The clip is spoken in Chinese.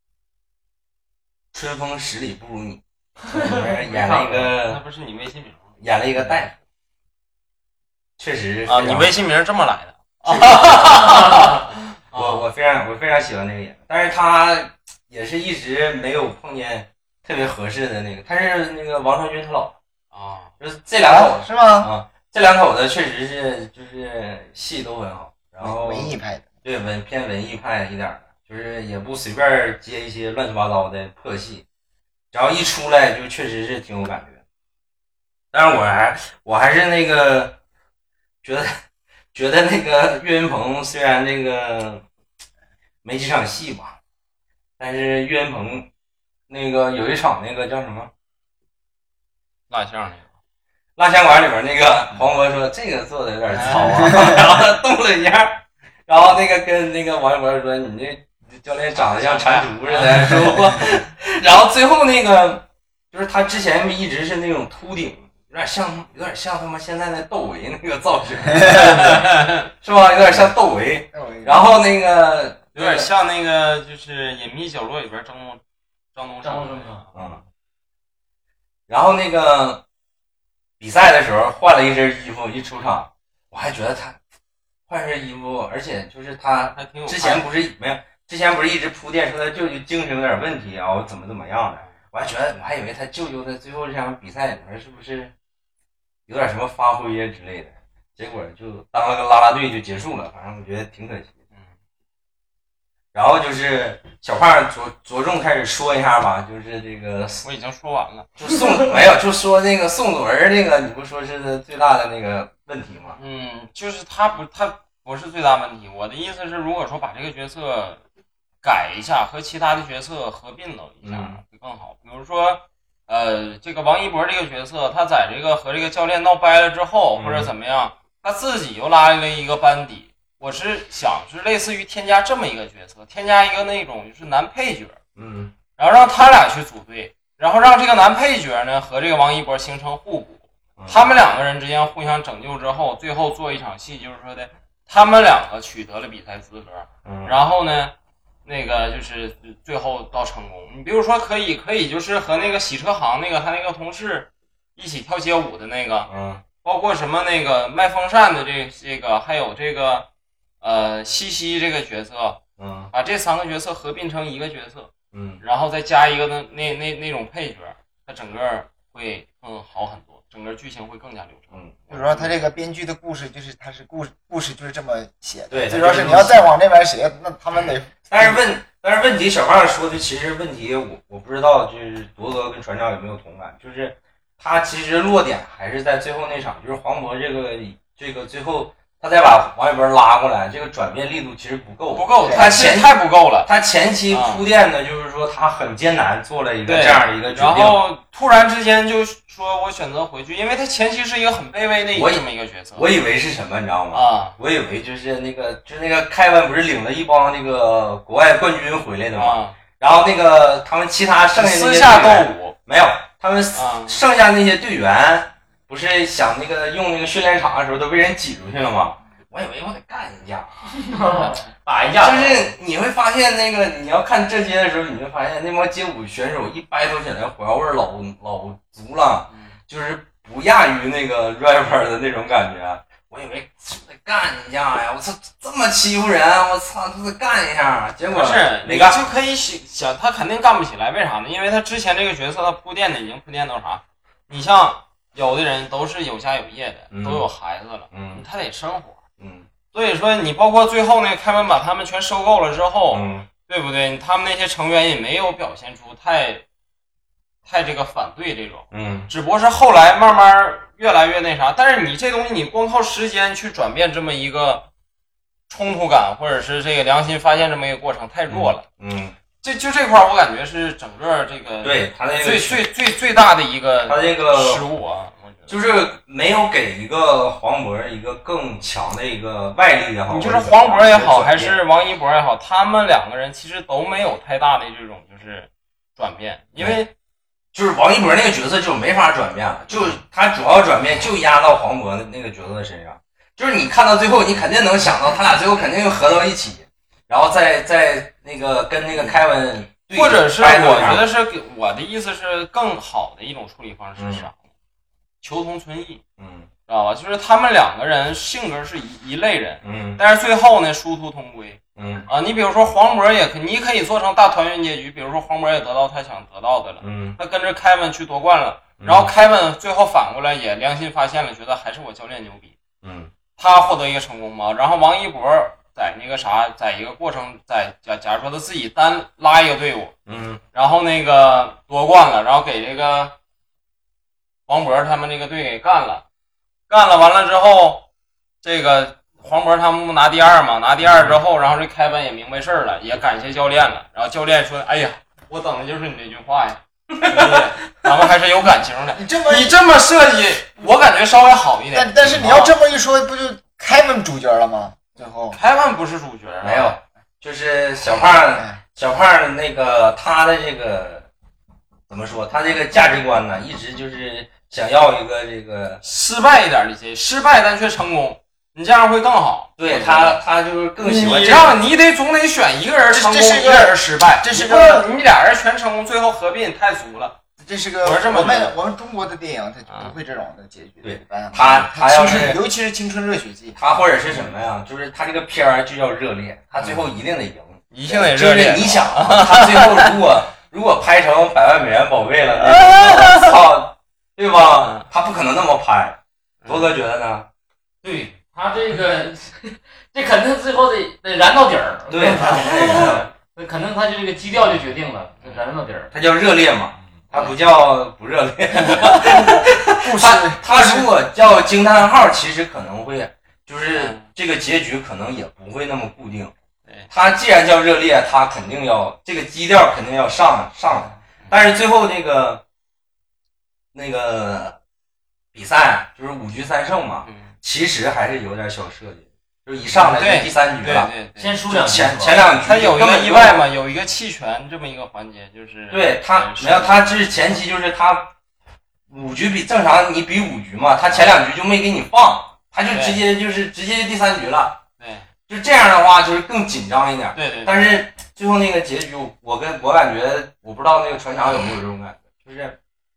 春风十里不如你》，里面演了一 那个不是你微信名吗演了一个大夫，确实啊？非你常微信名这么来的？我我非常我非常喜欢那个演员，但是他也是一直没有碰见特别合适的那个。他是那个王传君他老婆，啊，就是这两口子、是吗？啊，这两口子确实是就是戏都很好，然后文艺派的，对文偏文艺派一点儿的，就是也不随便接一些乱七八糟的破戏，只要一出来就确实是挺有感觉。但是我还我还是那个觉得觉得那个岳云鹏虽然那个没几场戏吧，但是岳云鹏那个有一场那个叫什么蜡像那个。蜡像馆里面那个嗯黄渤说这个做的有点哎糙啊， 然后他动了一下，然后那个跟那个王一博说你这你这教练长得像蟾蜍似哎的，说我， 然后最后那个就是他之前一直是那种秃顶，有点像有点像他妈现在那窦唯那个造 型，是吧？有点像窦唯，然后那个有点像那个，就是《隐秘角落》里边张东张东张升东升嗯，然后那个比赛的时候换了一身衣服，一出场我还觉得他换身衣服，而且就是他还挺有派。之前不是没有，之前不是一直铺垫说他舅舅精神有点问题啊，我怎么怎么样的，我还觉得我还以为他舅舅在最后这场比赛里面是不是有点什么发挥呀之类的，结果就当了个啦啦队就结束了，反正我觉得挺可惜。嗯然后就是小胖着着重开始说一下吧，就是这个我已经说完了。就宋 没有，就说那个宋祖儿那个，你不说是最大的那个问题吗？嗯，就是他不，他不是最大问题。我的意思是，如果说把这个角色改一下，和其他的角色合并了一下、嗯会更好。比如说，呃，这个王一博这个角色，他在这个和这个教练闹掰了之后，嗯或者怎么样，他自己又拉了一个班底。我是想是类似于添加这么一个角色，添加一个那种就是男配角，嗯然后让他俩去组队，然后让这个男配角呢和这个王一博形成互补。他们两个人之间互相拯救之后，最后做一场戏，就是说的他们两个取得了比赛资格，嗯然后呢，那个就是最后到成功。你比如说，可以可以就是和那个洗车行那个他那个同事一起跳街舞的那个，嗯包括什么那个卖风扇的这这个，还有这个呃西西这个角色，嗯把这三个角色合并成一个角色，嗯然后再加一个那那那那种配角，它整个会更好很多，整个剧情会更加流畅。嗯，就主要他这个编剧的故事就是他是故事故事就是这么写的，对最主要是你要再往那边写，那他们得但是问，但是问题，小胖说的其实问题我，我不知道，就是铎哥跟船长有没有同感，就是他其实落点还是在最后那场，就是黄渤这个这个最后他再把王一博拉过来，这个转变力度其实不够，不够，对他其实太不够了。他前期铺垫的就是说他很艰难做了一个啊对这样一个决然定，后突然之间就说我选择回去，因为他前期是一个很卑微的一我个以这么一个角色我以为是什么，你知道吗？啊我以为就是那个，就是那个凯文不是领了一帮这个国外冠军回来的吗？啊，然后那个他们其他剩下那些私下队员斗舞没有，他们私啊剩下那些队员不是想那个用那个训练场的时候都被人挤出去了吗？我以为我得干人家， 打一架，就是你会发现那个你要看这些的时候，你会发现那帮街舞选手一掰头起来火药味儿老老足了。嗯就是不亚于那个 rapper 的那种感觉。我以为得干一下呀！我操，这么欺负人！我操，就是干一下。结果不是，没你干。就可以想想，他肯定干不起来，为啥呢？因为他之前这个角色，他铺垫的已经铺垫到啥？你像有的人都是有家有业的，嗯都有孩子了，嗯他得生活。嗯所以说，你包括最后那个开门把他们全收购了之后，嗯对不对？他们那些成员也没有表现出太太这个反对这种，嗯只不过是后来慢慢越来越那啥。但是你这东西，你光靠时间去转变这么一个冲突感，或者是这个良心发现这么一个过程，太弱了。嗯，这就这块儿，我感觉是整个这个对他那个最最最最大的一他个这个失误啊，我觉得。就是没有给一个黄渤一个更强的一个外力也好，你就是或者黄渤也好，转变还是王一博也好，他们两个人其实都没有太大的这种就是转变，因为就是王一博那个角色就没法转变了，就他主要转变就压到黄渤那个角色的身上，就是你看到最后，你肯定能想到他俩最后肯定又合到一起，然后再再那个跟那个凯文对或者是掰到一我块儿觉得是给我的意思是更好的一种处理方式是啥呢？求同存异，嗯知道吧？就是他们两个人性格是一一类人，嗯但是最后呢殊途同归嗯啊。你比如说黄渤也可，你可以做成大团圆结局，比如说黄渤也得到他想得到的了，嗯，他跟着凯文去夺冠了，然后凯文最后反过来也良心发现了，觉得还是我教练牛逼。嗯他获得一个成功嘛，然后王一博在那个啥，在一个过程，在假假如说他自己单拉一个队伍，嗯然后那个夺冠了，然后给这个黄渤他们这个队给干了，干了完了之后，这个黄渤他们不拿第二嘛，拿第二之后，然后这凯文也明白事儿了，也感谢教练了，然后教练说：“哎呀，我等的就是你这句话呀，咱们还是有感情的。”你这么你这么设计，我感觉稍微好一点。啊但但是你要这么一说，不就开门主角了吗？最后凯文不是主角，啊没有，就是小胖哎小胖那个他的这个怎么说？他这个价值观呢，一直就是想要一个这个，失败一点的结，失败但却成功，你这样会更好。对他他就是更喜欢你这个。让你得总得选一个人成功，这这是一一个人失败，这是你个不能你俩人全成功，最后合并太俗了。这是个我是这么我觉们得我们中国的电影，它啊就不会这种的结局。对一般他他要青春是尤其是青春热血季，他或者是什么呀？就是他这个片儿就叫热烈，他最后一定得赢。一定得就是你想，他最后如 果如果拍成百万美元宝贝了， 那种操，对吧？他不可能那么拍。多哥觉得呢？对他这个，这肯定最后得得燃到底儿。对，他这个那肯定他就这个基调就决定了，燃到底儿。他叫热烈嘛，嗯他不叫不热 烈。故事他他如果叫惊叹号，其实可能会就是这个结局可能也不会那么固定嗯对。他既然叫热烈，他肯定要这个基调肯定要上上来，嗯但是最后那个那个比赛啊就是五局三胜嘛，嗯其实还是有点小设计，就是一上来对就第三局对了，对对，先输两局前前两局他有一根个本就意外嘛，有一个弃权这么一个环节，就是对他嗯，是没有他就是前期就是他五局比正常你比五局嘛，他前两局就没给你放，他就对直接就是直接第三局了，对就这样的话就是更紧张一点。对对对，但是最后那个结局，我跟我感觉，我不知道那个船长有没有这种感觉，就是